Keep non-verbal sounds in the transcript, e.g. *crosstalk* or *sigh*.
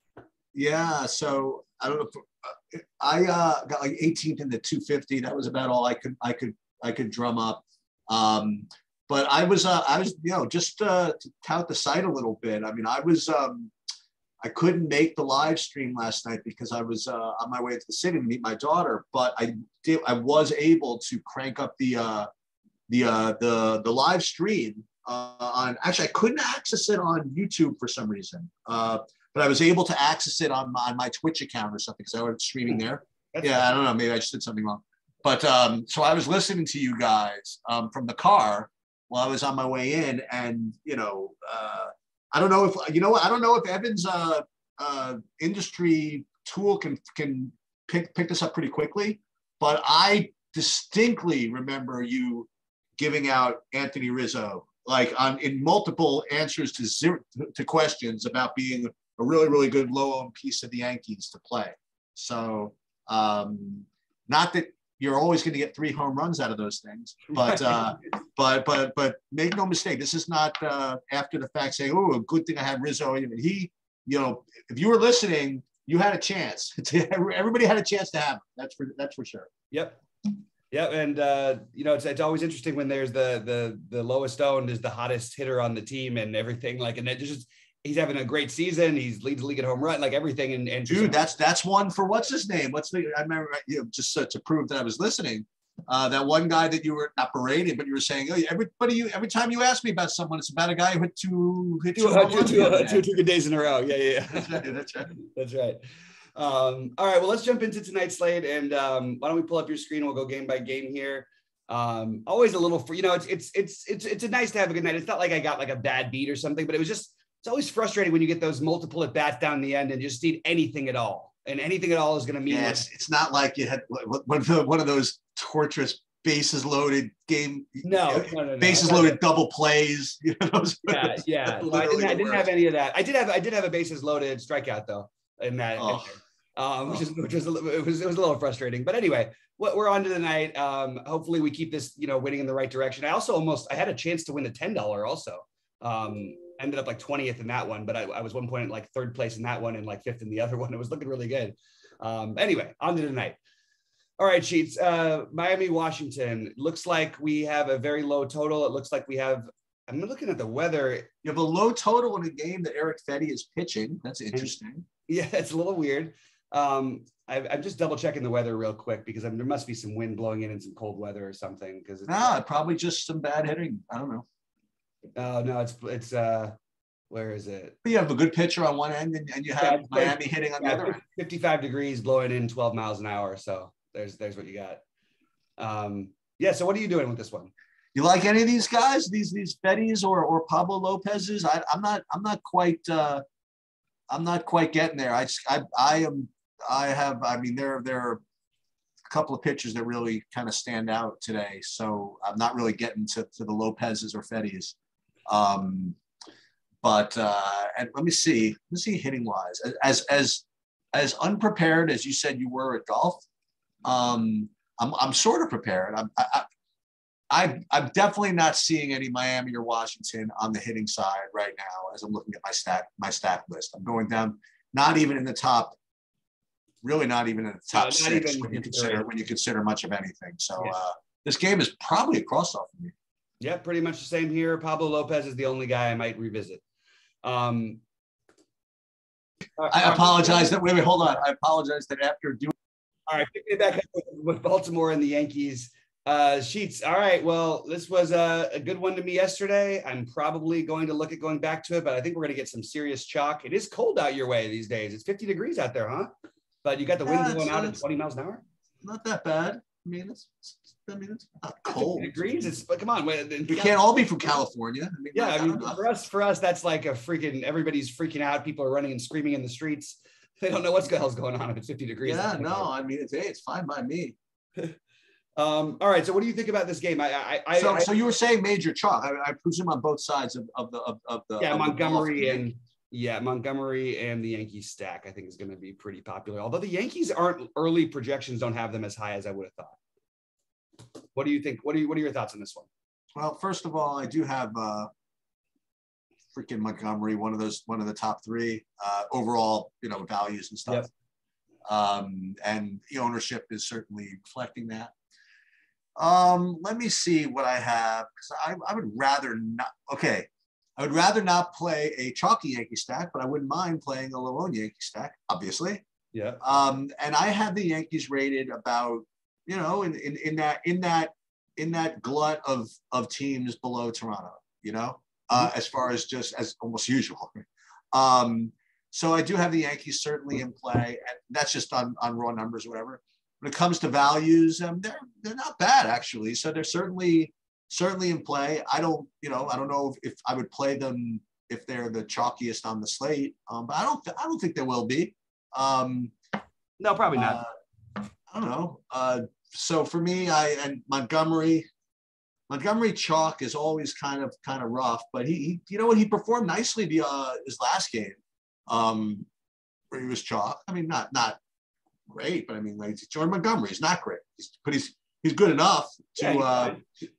Yeah, so I don't know. If, uh, I uh, got like 18th in the 250. That was about all I could I could I could drum up. Um, but I was uh, I was you know just to tout the site a little bit. I mean, I was um, I couldn't make the live stream last night because I was uh, on my way to the city to meet my daughter. But I did. I was able to crank up the uh, the uh, the the live stream uh, on. Actually, I couldn't access it on YouTube for some reason. Uh, but I was able to access it on my, on my Twitch account or something because I was streaming hmm. there. That's yeah, I don't know. Maybe I just did something wrong. But um, so I was listening to you guys um, from the car while I was on my way in, and you know, uh, I don't know if you know. I don't know if Evan's uh, uh, industry tool can can pick pick this up pretty quickly, but I distinctly remember you giving out Anthony Rizzo like on in multiple answers to zero to questions about being a really really good low owned piece of the Yankees to play. So um, not that you're always going to get three home runs out of those things. But uh, *laughs* but but but make no mistake, this is not uh, after the fact saying, "Oh, a good thing I had Rizzo." He, you know, if you were listening, you had a chance. *laughs* Everybody had a chance to have. Him. That's for that's for sure. Yep. Yep, and uh, you know it's, it's always interesting when there's the the the lowest owned is the hottest hitter on the team and everything like, and it just he's having a great season. He's leads the league at home run, like everything. And, and dude, that's that's one for what's his name? What's the? I remember you know, just uh, to prove that I was listening. Uh, that one guy that you were not parading, but you were saying, oh, everybody, you every time you ask me about someone, it's about a guy who hit two, hit two, two, two, two, two, two good days in a row. Yeah, yeah, yeah. That's right. That's right. *laughs* that's right. Um, all right, well, let's jump into tonight's slate, and um, why don't we pull up your screen? We'll go game by game here. Um, always a little, for you know, it's it's it's it's it's a nice to have a good night. It's not like I got like a bad beat or something, but it was just it's always frustrating when you get those multiple at bats down the end and just need anything at all. And anything at all is going to mean. Yeah, it's, it's, not like you had one of, the, one of those torturous bases loaded game. No, no, no, no bases loaded double plays. *laughs* You know, those, yeah, yeah. *laughs* No, I, didn't, I didn't have any of that. I did have I did have a bases loaded strikeout though in that. Oh. Um, which is which was it was it was a little frustrating, but anyway, what we're on to the night. Um, hopefully, we keep this you know winning in the right direction. I also almost I had a chance to win the ten dollar also. Um, ended up like 20th in that one, but I, I, was one point in like third place in that one and like fifth in the other *laughs* one. It was looking really good. Um, anyway, on to tonight. All right, Sheets. Uh, Miami, Washington. Looks like we have a very low total. It looks like we have. I'm looking at the weather. You have a low total in a game that Eric Fedde is pitching. That's interesting. And, *laughs* yeah, it's a little weird. Um, I, am just double checking the weather real quick because I mean, there must be some wind blowing in and some cold weather or something. Because nah, probably just some bad hitting. I don't know. Oh no, it's it's uh where is it? You have a good pitcher on one end and, and you have yeah, Miami hitting on yeah, the other. 55 degrees blowing in 12 miles an hour. So there's there's what you got. Um yeah, so what are you doing with this one? You like any of these guys, these these Feddes or or Pablo Lopez's? I, I'm not I'm not quite uh I'm not quite getting there. I I I am I have I mean there there are a couple of pitchers that really kind of stand out today. So I'm not really getting to, to the Lopez's or Feddes. Um, but uh, and let me see, let me see hitting wise. As as as unprepared as you said you were at golf, um, I'm I'm sort of prepared. I'm I, I, I'm definitely not seeing any Miami or Washington on the hitting side right now as I'm looking at my stat my stat list. I'm going down, not even in the top, really not even in the top no, six when you consider when you consider much of anything. So uh, this game is probably a cross off for me. Yeah, pretty much the same here. Pablo Lopez is the only guy I might revisit. Um, I apologize that wait, wait, hold on. I apologize that after doing. All right, picking it back up with, with Baltimore and the Yankees. Uh, sheets. All right. Well, this was a, a, good one to me yesterday. I'm probably going to look at going back to it, but I think we're going to get some serious chalk. It is cold out your way these days. It's 50 degrees out there, huh? But you got the wind yeah, blowing out at 20 miles an hour. not that bad. I mean, it's, I mean, it's not cold. degrees. It's but come on, we we can't all be from California. I mean, yeah, I mean, for us, for us, that's like a freaking. Everybody's freaking out. People are running and screaming in the streets. They don't know what the hell's going on if it's 50 degrees. Yeah, no, I mean, it's hey, it's fine by me. *laughs* um, all right. So, what do you think about this game? I, I, so, I, so you were saying major chalk. I, I presume on both sides of, of the of, of the yeah of Montgomery the and yeah, Montgomery and the Yankees stack, I think, is going to be pretty popular. Although the Yankees aren't early projections don't have them as high as I would have thought. What do you think? What are you, what are your thoughts on this one? Well, first of all, I do have uh, freaking Montgomery, one of those, one of the top three uh, overall, you know, values and stuff. Yep. Um, and the ownership is certainly reflecting that. Um, let me see what I have because I, I would rather not. Okay, I would rather not play a chalky Yankee stack, but I wouldn't mind playing a Lalone Yankee stack, obviously. Yeah. Um, and I have the Yankees rated about, you know, in, in, in that in that in that glut of of teams below Toronto, you know, uh, mm-hmm. as far as just as almost usual. Um, so I do have the Yankees certainly in play, and that's just on on raw numbers or whatever. When it comes to values, um, they're they're not bad actually. So they're certainly certainly in play. I don't, you know, I don't know if, if I would play them if they're the chalkiest on the slate, um, but I don't, I don't think they will be. Um, no, probably not. Uh, I don't know. Uh, so for me, I and Montgomery, Montgomery chalk is always kind of kind of rough, but he, he you know what, he performed nicely the uh, his last game, um, where he was chalk. I mean, not not great, but I mean, like Jordan Montgomery is not great, he's, but he's he's good enough to yeah, uh,